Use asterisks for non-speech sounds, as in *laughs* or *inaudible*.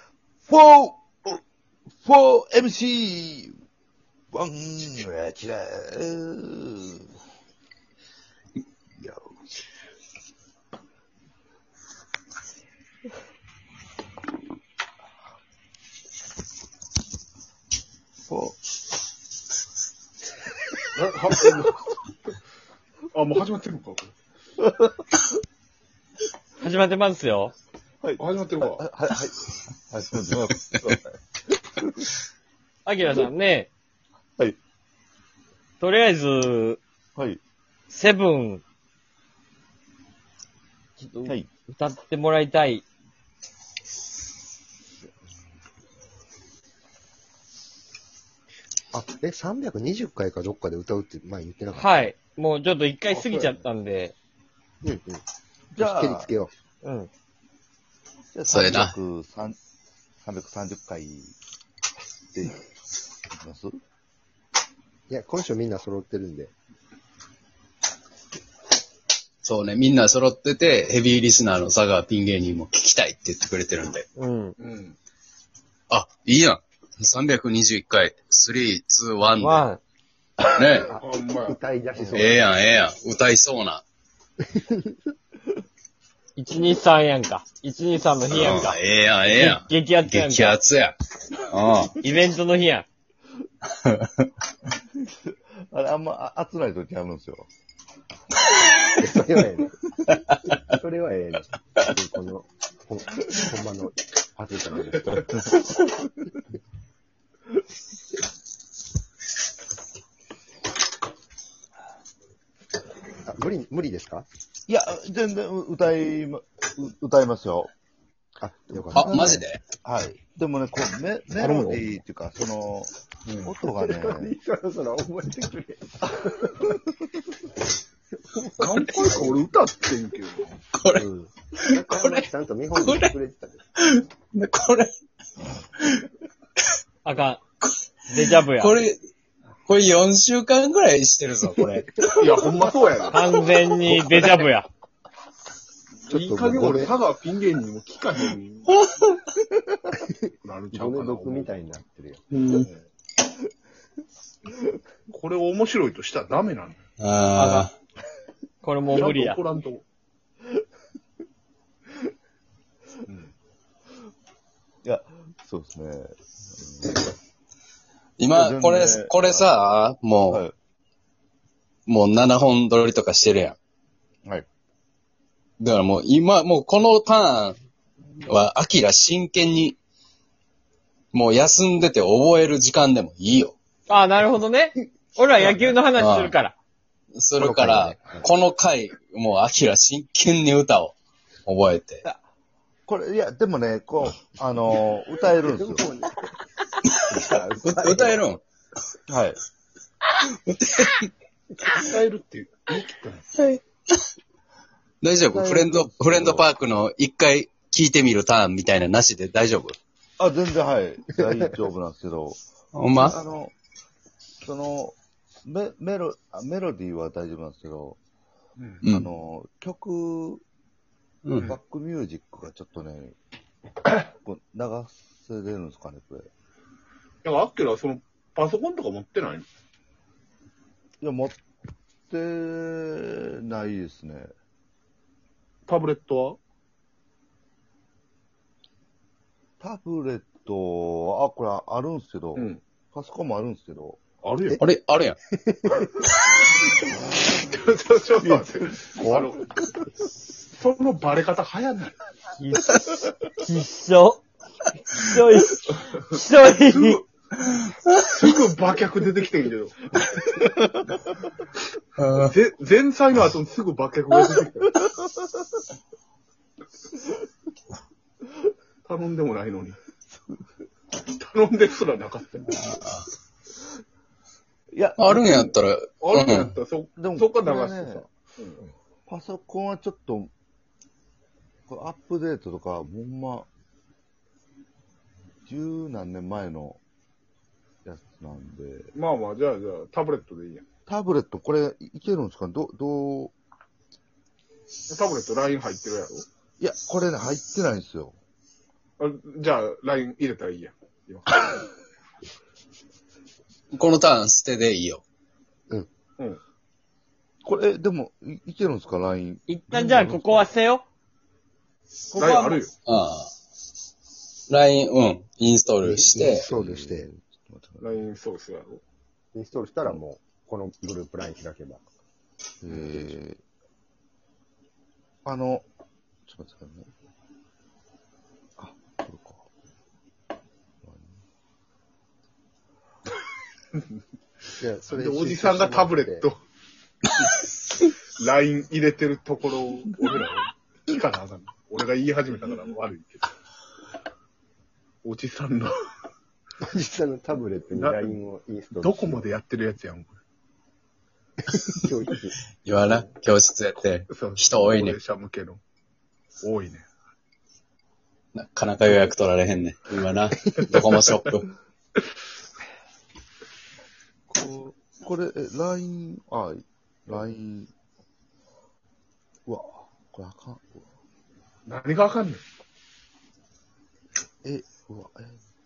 4、4MC、ワン、ラチラー。よフえはあ、もう始まってるのか、こ始まってますよ。れ。あ始 *laughs* まってるォーはか。い、はい、はい、すみません。アキラさんね。はい。とりあえず、はい、セブン、ちょっはとい。歌ってもらいたい。あ、え、320回かどっかで歌うって前言ってなかった。はい。もうちょっと一回過ぎちゃったんで。うんうん。じゃあ手につけようん。じゃあそうやな330 330回で、いきますう。いや、今週みんな揃ってるんで。そうね、みんな揃ってて、ヘビーリスナーの佐川ピン芸人も聞きたいって言ってくれてるんで。うん。うん。あ、いいやん。321回、3、2、1ワン。で。ね。あ、ほんまや。歌い出しそう。ええやん、ええやん。歌いそうな。一二三やんか。一二三のうん日やんか。ええやん、ええ *laughs* やん。激激アツやん激か。アツや。うん。イベントの日やん。あれ、あんまあ熱ない時あるんですよ。それはええな。 *laughs* それはええな。この、ほん、ほんまの、パズルじゃないですか。 *laughs* あ、無理、無理ですかいや、全然歌いま、う歌いますよ。あ、よかった。あ、マジではい。でもね、こうメメロディーっていうか、その、音がね、そろそろ覚えてくれ。何回か俺歌ってんけど。これ、うん。中山ちゃんと見本にしてくれてたでこれ、あかん。デジャブや。これ、これ4週間ぐらいしてるぞ、これ。いや、ほんまそうやな。完全にデジャブや。ちょっといい加減ごめ俺、ん佐川ピン芸人も聞かへん。なるちゃうか骨な。毒みたいになってるよ。これを面白いとしたらダメなんだよ。 *laughs* あこれもう無理やちゃんと怒。らんと。いや、 *laughs* そうですね。あ。今、これ全然、これさ、もう、はもう7本撮りとかしてるやい。はい。ん。だからもう今、もうこのターンは、アキラ真剣に、もう休んでて覚える時間でもいいよ。あ、なるほどね。俺ら野球の話するから。するから、この回、もうアキラ真剣に歌を覚えて。これ、いや、でもね、こう、あのー、歌えるん *laughs* ですよ。う歌えるんはい。歌えるって言い切ったね。大丈夫フレンド、フレンドパークの一回聞いてみるターンみたいななしで大丈夫あ、全然、はい。大丈夫なんですけど。ほんあまの、その、メメロ、あメロディーは大丈夫なんですけど、うん。うあん。の、曲、うんバックミュージックがちょっと *coughs* ね、こう流せれるんですかね、これ。だから、アッケラはその、パソコンとか持ってないのいや、持ってないですね。タブレットタブレット、あ、これあるんですけど、はうん。パソコンもあるんですけど、あるやん。あれ、あれや *laughs* ん。ちょっと待って。あの、そのバレ方流行んない。きっ、きっしょ。きっしょい。きっしょすい。ぐ、すぐ馬脚出てきてんけど。ぜ前菜の後にすぐ馬脚が出てきた。頼んでもないのに。頼んですらなかったよ。いや、あるんやったら、あれうやんっ。たらそ、でもそっから流しこてれさね。パソコンはちょっと、これアップデートとか、ほんま、十何年前のやつなんで、まあまあ、じゃあじゃあ、タブレットでいいやん。タブレット、これ、いけるんですかど、どう、タブレット LINE 入ってるやろいや、これね、入ってないんですよ。あじゃあ、LINE 入れたらいいや。このターン捨てでいいよ。これ、えでも、いいけるんですか ?LINE。一旦じゃあ、ここは捨てよう。ここ LINE はあるよ。ああ。LINE、うん、インストールして、そうでして、待って LINE ソースやろ。インストールしたらもう、このグループ LINE 開けば。えー、あの、ちょっと待ってくださいね。あ、これか。いや、そで、おじさんがタブレット、LINE 入れてるところを、俺ら、聞かなあかん。俺が言い始めたから悪いけど。おじさんの、おじさんのタブレットに LINE をインストールどこまでやってるやつやん。こ教育言わな、教室やってれそう。人多い高ね齢者向けの。多いね。なかなか予約取られへんね。今な、ドコモショップ。ここれ、え、LINE、あ、LINE。うわ、これあかん。うわ何があかんねん。え、うわ、え、